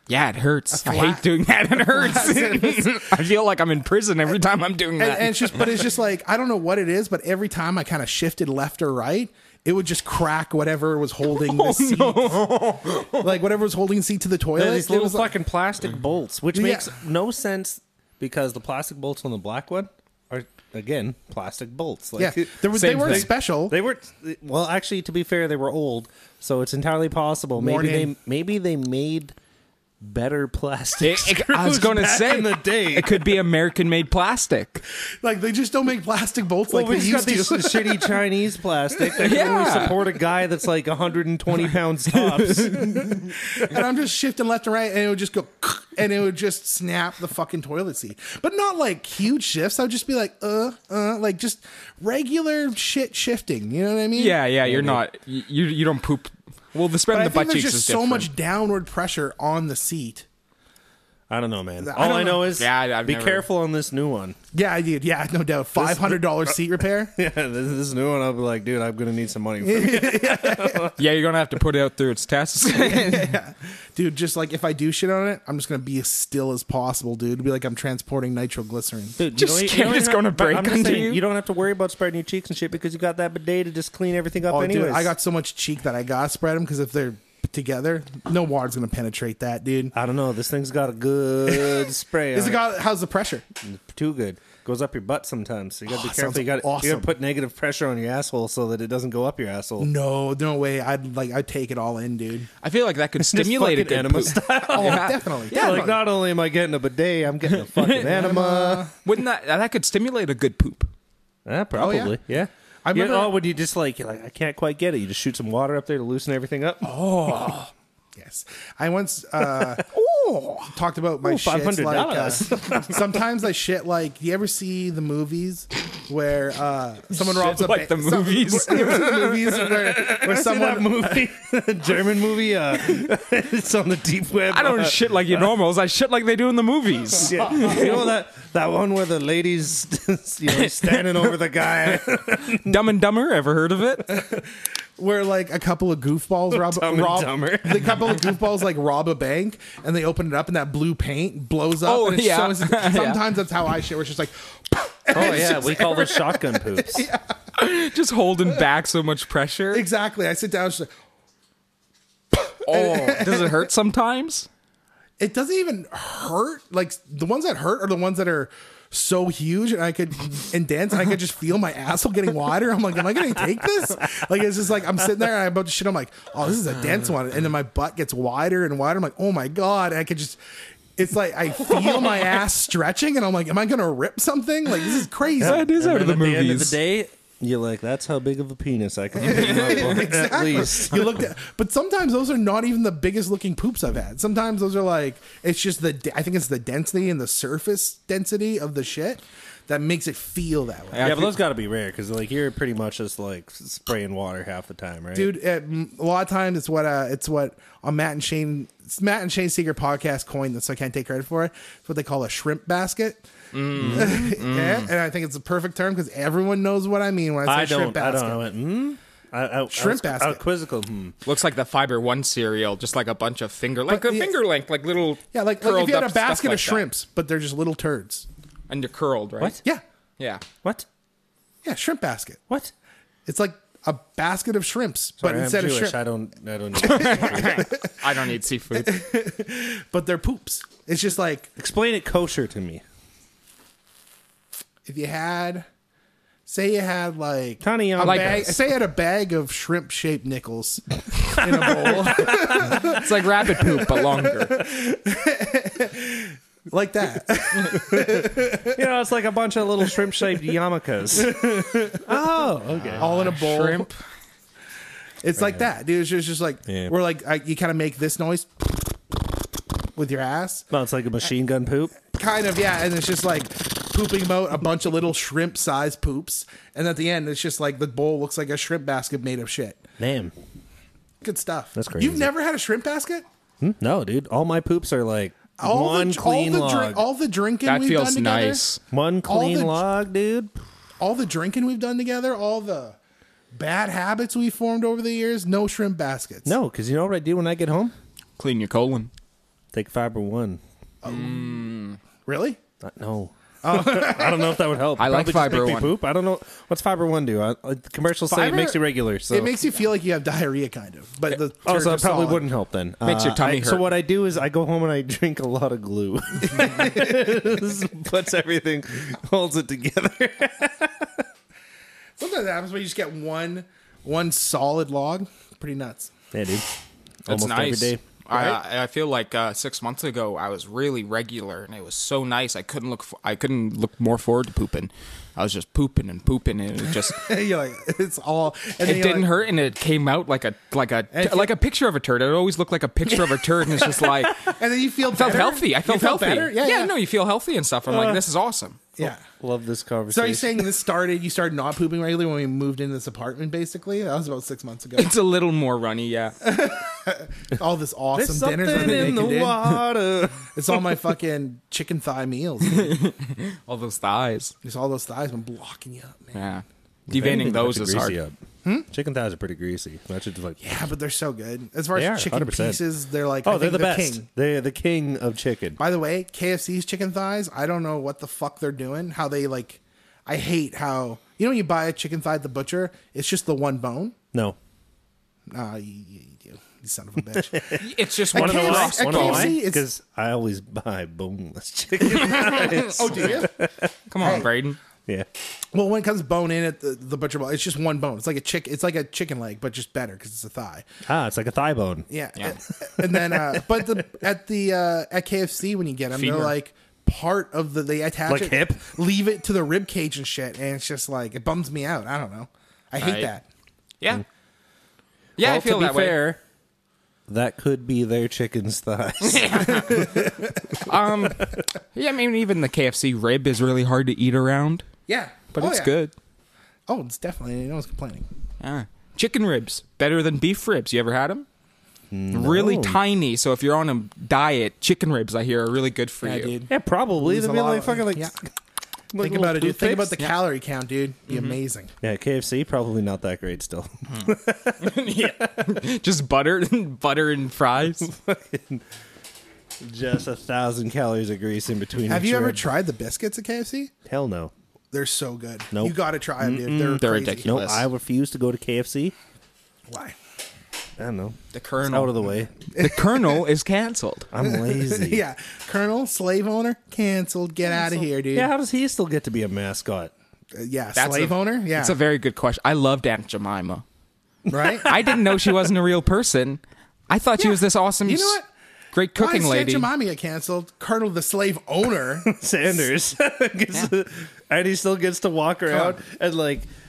Yeah, it hurts. I flat- hate doing that. It hurts. I feel like I'm in prison every time I'm doing and, that. and it's just but it's just like I don't know what it is, but every time I kind of shifted left or right, it would just crack whatever was holding Oh, the seat, like whatever was holding the seat to the toilet. They're these it little was like- fucking plastic bolts, which Yeah. makes no sense because the plastic bolts on the black one are again plastic bolts. Like, yeah, there was, they Same weren't thing. special. They were well, actually, to be fair, they were old, so it's entirely possible. Worn Maybe in. they maybe they made better plastic. It- it- I was screws going to back say in the day, it could be American-made plastic. like they just don't make plastic bolts Well, like we they just got used these to. shitty Chinese plastic that Yeah. can only support a guy that's like 120 pounds tops. and I'm just shifting left and right, and it would just go, and it would just snap the fucking toilet seat. But not like huge shifts. I would just be like, uh, uh, like just regular shit shifting. You know what I mean? Yeah, yeah. You're not. You you you don't poop. Well, the spread But of I the think butt there's cheeks just is so different. much downward pressure on the seat. I don't know, man. All I I, don't know know. is Yeah, I- I've be never- careful on this new one. Yeah, I did. Yeah, no doubt. Five hundred dollars seat repair. uh, Yeah, this, this new one, I'll be like, dude, I'm gonna need some money. For it. Yeah, you're gonna have to put it out through its tests. dude. Just like if I do shit on it, I'm just gonna be as still as possible, dude. Be like I'm transporting nitroglycerin. Dude, Just scared it's even gonna have- but break I'm just under saying, you. You don't have to worry about spreading your cheeks and shit because you got that bidet to just clean everything up. Oh, anyways, dude, I got so much cheek that I gotta spread them because if they're together, no water's gonna penetrate that, dude. I don't know. This thing's got a good spray. Is on it got? How's the pressure? too good? Goes up your butt sometimes. So you gotta Oh, be it careful. sounds You gotta, you awesome. gotta put negative pressure on your asshole so that it doesn't go up your asshole. No, no way. I'd like I'd take it all in, dude. I feel like that could stimulate a fucking good enema poop. Oh, Yeah. definitely. Yeah, like definitely. not only am I getting a bidet, I'm getting a fucking enema. Wouldn't that that could stimulate a good poop? yeah, probably. Oh, yeah. yeah. I You- remember- oh, when you just like, you're like, I can't quite get it. You just shoot some water up there to loosen everything up. Oh, Yes, I once uh, talked about my Ooh, shit. Like, uh, $500. sometimes I shit like. You ever see the movies where uh, someone robs a like ba- the some- movies. you ever see the movies where, where that someone movie, the German movie. Uh, it's on the deep web. I don't Uh, shit like your normals. I shit like they do in the movies. yeah. You know that that one where the lady's you know standing over the guy. Dumb and Dumber. Ever heard of it? where like a couple of goofballs rob, Dumb and rob Dumber. the couple of goofballs like rob a bank and they open it up and that blue paint blows up. Oh, and it's yeah. so- Yeah. sometimes that's how I shit. Where it's just like Oh yeah, we call those shotgun poops. Just holding back so much pressure. exactly. I sit down. She's like, Oh, does it hurt sometimes? it doesn't even hurt. Like the ones that hurt are the ones that are so huge and I could and dense and I could just feel my asshole getting wider. I'm like, am I gonna take this? Like it's just like I'm sitting there and I'm about to shit. I'm like, oh, this is a dense one. And then my butt gets wider and wider. I'm like, oh my god. And I could just it's like I feel my ass stretching and I'm like, am I gonna rip something? Like this is crazy. That is out of the at the end of the movies. day, you're like, that's how big of a penis I can have. At exactly. least. You looked at, but sometimes those are not even the biggest looking poops I've had. Sometimes those are like it's just the I think it's the density and the surface density of the shit that makes it feel that way. Yeah, I but those got to be rare because like you're pretty much just like spraying water half the time, right? Dude, it, mm, a lot of times it's what uh, it's what on Matt and Shane it's Matt and Shane's secret podcast coined this, so I can't take credit for it. It's what they call a shrimp basket. Mm. yeah, and I think it's a perfect term because everyone knows what I mean when I I say shrimp don't. I basket. don't. I went. Hmm. I, I, I Shrimp was, I was basket. quizzical. Hmm. Looks like the Fiber One cereal, just like a bunch of finger, like But, a yeah. finger length, like little Yeah, like, like if curled you had up a stuff basket like of that. shrimps, but they're just little turds. and you're curled, right? What? Yeah, Yeah. What? yeah, shrimp basket. What? It's like a basket of shrimps, Sorry, but I'm instead of Jewish, shrimp, I don't. I don't. Know. I don't need seafood. but they're poops. It's just like Explain it kosher to me. if you had, say you had like Tiny um, a on like bag, us. say you had a bag of shrimp shaped nickels in a bowl it's like rabbit poop, but longer. like that. Ah, You know, it's like a bunch of little shrimp-shaped yarmulkes. oh, okay. all in a bowl. Shrimp. It's like that, dude. It's just, just like Yeah. we're like I, you kind of make this noise with your ass, Well, it's like a machine gun poop. kind of yeah, and it's just like pooping out a bunch of little shrimp sized poops, and at the end it's just like the bowl looks like a shrimp basket made of shit. Damn. Good stuff. That's You've crazy. never had a shrimp basket? Hmm? No, dude. All my poops are like All one the clean all the, log. drink, all the drinking That we've done feels together, nice. one all clean the- log, dude. all the drinking we've done together, all the bad habits we formed over the years. No shrimp baskets. No, because you know what I do when I get home? Clean your colon. Take fiber one. really. Uh, no. Oh, I don't know if that would help. I like Probably just Fiber make me One. Poop. I don't know what's Fiber One do. I, uh, the commercials say Fiber- it makes you regular. So It makes you feel like you have diarrhea, kind of. But the turds also are it probably solid. wouldn't help then. Uh, Makes your tummy I- So hurt. what I do is I go home and I drink a lot of glue. This puts everything, holds it together. Sometimes that happens, but you just get one one solid log. Pretty nuts. Yeah, dude. That's Almost nice. every day. I, I feel like uh, six months ago I was really regular and it was so nice. I couldn't look. For, I couldn't look more forward to pooping. I was just pooping and pooping and it just you're like it's all. And then it you're didn't like, hurt and it came out like a like a And if like a picture of a turd. It always looked like a picture of a turd and it's just like I And then you feel felt better. healthy. I You felt, felt healthy. better? Yeah, yeah. Uh. no, you feel healthy and stuff. I'm like, this is awesome. Yeah. Love this So conversation. are you saying this started? You started not pooping regularly when we moved into this apartment. Basically, that was about six months ago. It's a little more runny, yeah. all this awesome There's dinners I've something been in the making, dude. water. It's all my fucking chicken thigh meals. All those thighs, It's all those thighs. I'm blocking you up, man. yeah. Deveining those is hard. Chicken thighs are pretty greasy. That should like. Yeah, but they're so good. As far They as are, chicken 100%. pieces, they're like I Oh, they're think the best. King. They're the king of chicken. By the way, KFC's chicken thighs. I don't know what the fuck they're doing. How they like? I hate how you know when you buy a chicken thigh at the butcher. It's just the one bone. No. Nah, you, you, you do. You son of a bitch. It's just one of can't- those. Why? I- I Wanna know can't why? see- it's- Because I always buy boneless chicken thighs. oh, do you? Come on, Hey. Braden. yeah. Well, when it comes bone in at the, the butcher, it's just one bone. It's like a chick. It's like a chicken leg, but just better because it's a thigh. Ah, it's like a thigh bone. Yeah. Yeah. And then, uh, but the at the uh, at KFC when you get them, Femur. they're like part of the they attach Like it, hip? leave it to the rib cage and shit, and it's just like it bums me out. I don't know. I hate Right. that. Mm. Yeah. Yeah, I Well, feel to be that way. fair, that could be their chicken's thighs. Um, yeah, I mean, even the KFC rib is really hard to eat around, Yeah, but Oh, it's yeah. good. Oh, it's definitely no one's complaining. Yeah. Chicken ribs, better than beef ribs. You ever had them? Really tiny. So if you're on a diet, chicken ribs, I hear, are really good for you. yeah, probably. Lose They'd a be lot like of- fucking like. yeah. like Think little about it, dude. Think about toothpicks. the calorie count, dude. Be Mm-hmm. amazing. Yeah, KFC probably not that great still. Just butter, butter and fries. Just a thousand calories of grease in between. Have each you ever rib. tried the biscuits at KFC? Hell no. They're so good. No, Nope. You got to try them, dude. They're, They're crazy. ridiculous. No, Yes. I refuse to go to KFC Why? I don't know. The It's colonel. out of the way. the colonel is canceled. I'm lazy. yeah, Colonel, slave owner, canceled. Get out of here, dude. Yeah, how does he still get to be a mascot? Uh, yeah That's slave a- owner. Yeah, It's a very good question. I loved Aunt Jemima. right. I didn't know she wasn't a real person. I thought she Yeah. was this awesome, You know what? great cooking Why lady. Did Jemima get canceled? Colonel, the slave owner. Sanders. Gets to- and he still gets to walk around and like